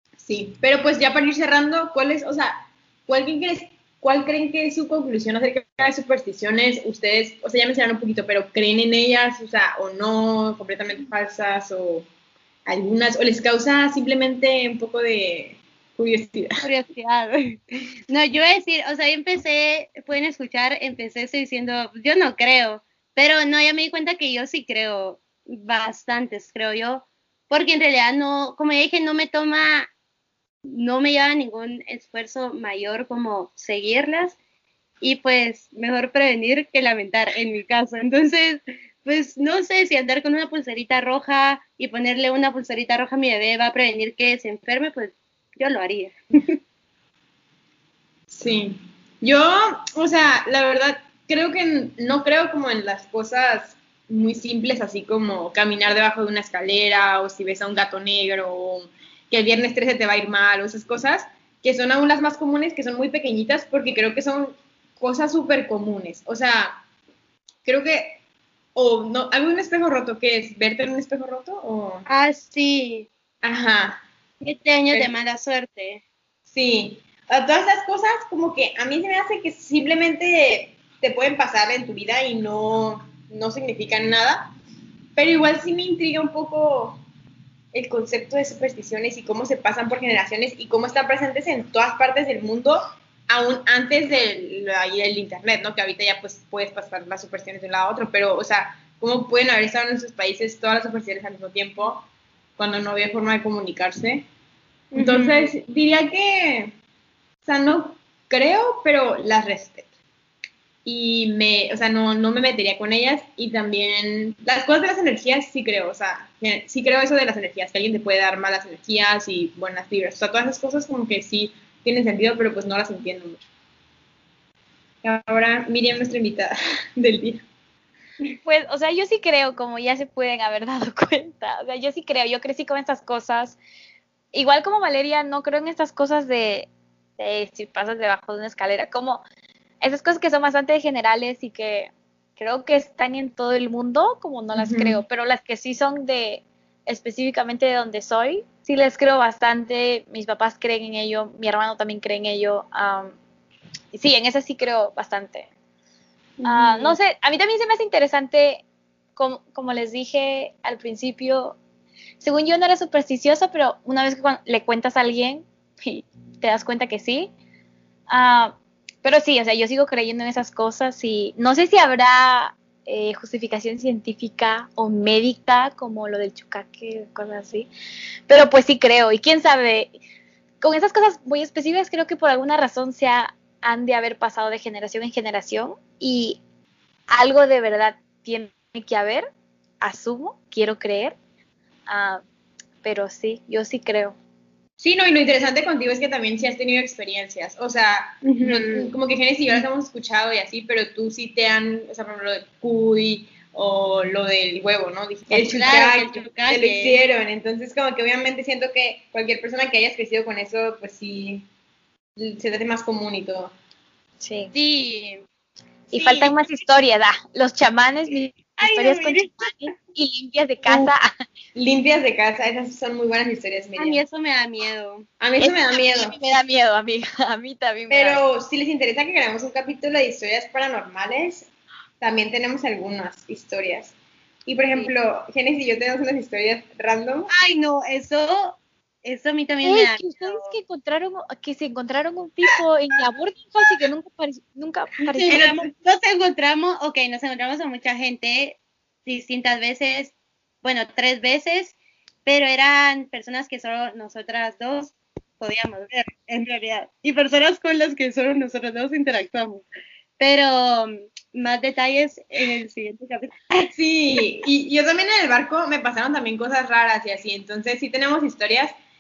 Sí, pero pues ya para ir cerrando, ¿cuál es, o sea, cuál, crees, cuál creen que es su conclusión acerca de supersticiones? Ustedes, o sea, ya mencionaron un poquito, pero ¿creen en ellas, o sea, o no, completamente falsas, o algunas, o les causa simplemente un poco de curiosidad? Curiosidad. No, yo voy a decir, o sea, yo empecé, pueden escuchar, empecé diciendo, yo no creo, pero no, ya me di cuenta que yo sí creo bastantes, creo yo, porque en realidad no, como ya dije, no me toma, no me lleva ningún esfuerzo mayor como seguirlas y pues mejor prevenir que lamentar en mi caso. Entonces, pues no sé si andar con una pulserita roja y ponerle una pulserita roja a mi bebé va a prevenir que se enferme, pues yo lo haría. Sí, yo, o sea, la verdad, creo que no creo como en las cosas muy simples, así como caminar debajo de una escalera o si ves a un gato negro o que el viernes 13 te va a ir mal o esas cosas, que son aún las más comunes, que son muy pequeñitas, porque creo que son cosas súper comunes. O sea, creo que, o no, ¿algún espejo roto? ¿Qué es? ¿Verte en un espejo roto? O... Ah, sí. Ajá. Este año de mala suerte. Sí. todas esas cosas, como que a mí se me hace que simplemente te pueden pasar en tu vida y no, no significan nada. Pero igual sí me intriga un poco el concepto de supersticiones y cómo se pasan por generaciones y cómo están presentes en todas partes del mundo, aún antes del, del internet, ¿no? Que ahorita ya pues puedes pasar las supersticiones de un lado a otro, pero, o sea, cómo pueden haber estado en sus países todas las supersticiones al mismo tiempo cuando no había forma de comunicarse. Entonces, diría que, o sea, no creo, pero las respeto y me, o sea, no, no me metería con ellas y también las cosas de las energías sí creo, o sea, sí creo eso de las energías, que alguien te puede dar malas energías y buenas vibras, o sea, todas esas cosas como que sí tienen sentido, pero pues no las entiendo mucho. Ahora Miriam, nuestra invitada del día. Pues, o sea, yo sí creo, como ya se pueden haber dado cuenta, o sea, yo sí creo, yo crecí con estas cosas, igual como Valeria, no creo en estas cosas de, de si pasas debajo de una escalera, como esas cosas que son bastante generales y que creo que están en todo el mundo, como no las creo, pero las que sí son de específicamente de donde soy, sí les creo bastante, mis papás creen en ello, mi hermano también cree en ello. y sí, en eso sí creo bastante. Ah, no sé, a mí también se me hace interesante, como, como, les dije al principio, según yo no era supersticiosa, pero una vez que le cuentas a alguien y te das cuenta que sí. Uh, pero sí, o sea, yo sigo creyendo en esas cosas y no sé si habrá eh, justificación científica o médica como lo del chucaque, cosas así. Pero pues sí creo, y quién sabe, con esas cosas muy específicas creo que por alguna razón se han de haber pasado de generación en generación y algo de verdad tiene que haber, asumo, quiero creer, uh, pero sí, yo sí creo. Sí, no, y lo interesante contigo es que también sí has tenido experiencias. O sea, como que Genesis y yo las hemos escuchado y así, pero tú sí te han, o sea, por ejemplo, lo de Cuy o lo del huevo, ¿no? Dijiste, el chucaque, te lo hicieron. Entonces, como que obviamente siento que cualquier persona que hayas crecido con eso, pues sí, se te hace más común y todo. Sí. Sí. Y faltan más historias, da. Los chamanes, historias con y limpias de casa. limpias de casa, esas son muy buenas historias, A mí eso me da miedo. A mí eso me da miedo. A mí me da miedo, a mí, a mí también me Pero si les interesa que grabemos un capítulo de historias paranormales, también tenemos algunas historias. Y por ejemplo, Genesis y yo tenemos unas historias random. Ay, no, eso eso a mí también me da. Que ustedes que encontraron, que se encontraron un tipo en la y que nunca, nunca apareció. Nos encontramos, ok, nos encontramos a mucha gente distintas veces, bueno, tres veces, pero eran personas que solo nosotras dos podíamos ver, en realidad, y personas con las que solo nosotros dos interactuamos. Pero um, más detalles en el siguiente capítulo. Sí, y yo también en el barco me pasaron también cosas raras y así, entonces sí tenemos historias